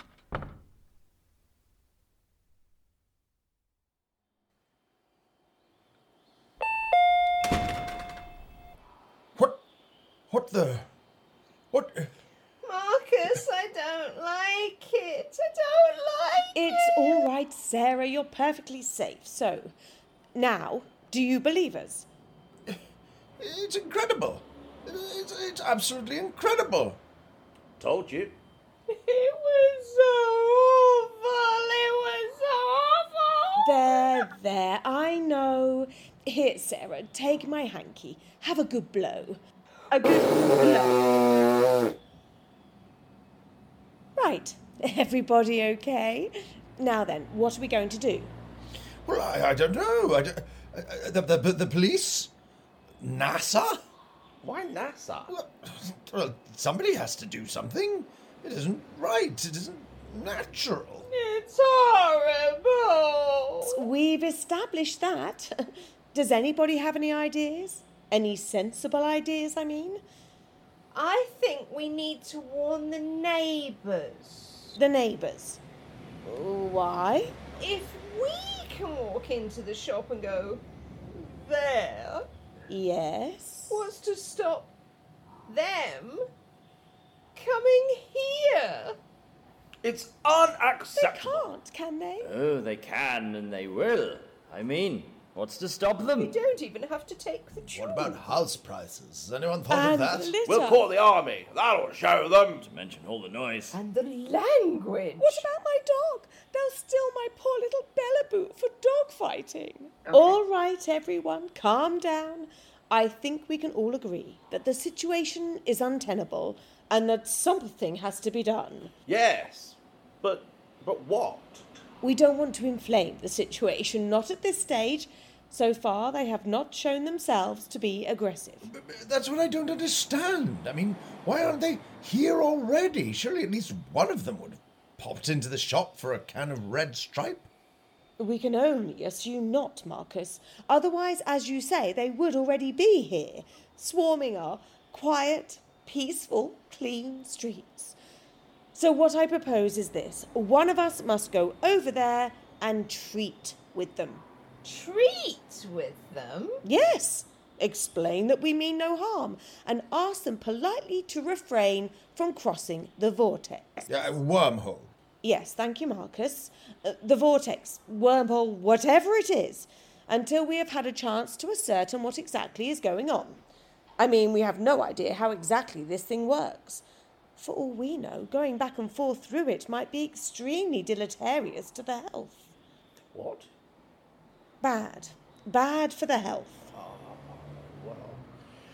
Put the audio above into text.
going? What? What the? What? Marcus, I don't like it. I don't like It's all right, Sarah, you're perfectly safe. So, now, do you believe us? It's incredible. It's, it's absolutely incredible. Told you. It was so awful. It was so awful. There, there, I know. Here, Sarah, take my hanky. Have a good blow. A good blow. Right, everybody okay? Now then, what are we going to do? Well, I, I don't know. I don't- uh, uh, the, the, the police? NASA? Why NASA? Well, well, somebody has to do something. It isn't right. It isn't natural. It's horrible. We've established that. Does anybody have any ideas? Any sensible ideas, I mean? I think we need to warn the neighbours. The neighbours. Why? If we can walk into the shop and go there, Yes. what's to stop them coming here? It's They unacceptable. can't, can they? Oh, they can and they will. I mean, what's to stop them? We don't even have to take the train. What about house prices? Has anyone thought of And that? litter. We'll call the army. That'll show them. Mention all the noise. and the language? What about my dog? They'll steal my poor little Bellaboo for dog fighting. All right, everyone, calm down. I think we can all agree that the situation is untenable and that something has to be done. Yes. But but what? We don't want to inflame the situation, not at this stage. So far, they have not shown themselves to be aggressive. B- b- That's what I don't understand. I mean, why aren't they here already? Surely at least one of them would have popped into the shop for a can of red stripe. We can only assume not, Marcus. Otherwise, as you say, they would already be here, swarming our quiet, peaceful, clean streets. So, what I propose is this one of us must go over there and treat with them. treat with them? Yes, explain that we mean no harm and ask them politely to refrain from crossing the vortex. Yeah, a wormhole. Yes, thank you, Marcus. Uh, the vortex, wormhole, whatever it is. until we have had a chance to ascertain what exactly is going on. I mean, we have no idea how exactly this thing works. For all we know, going back and forth through it might be extremely deleterious to the health. What? Bad. Bad for the health.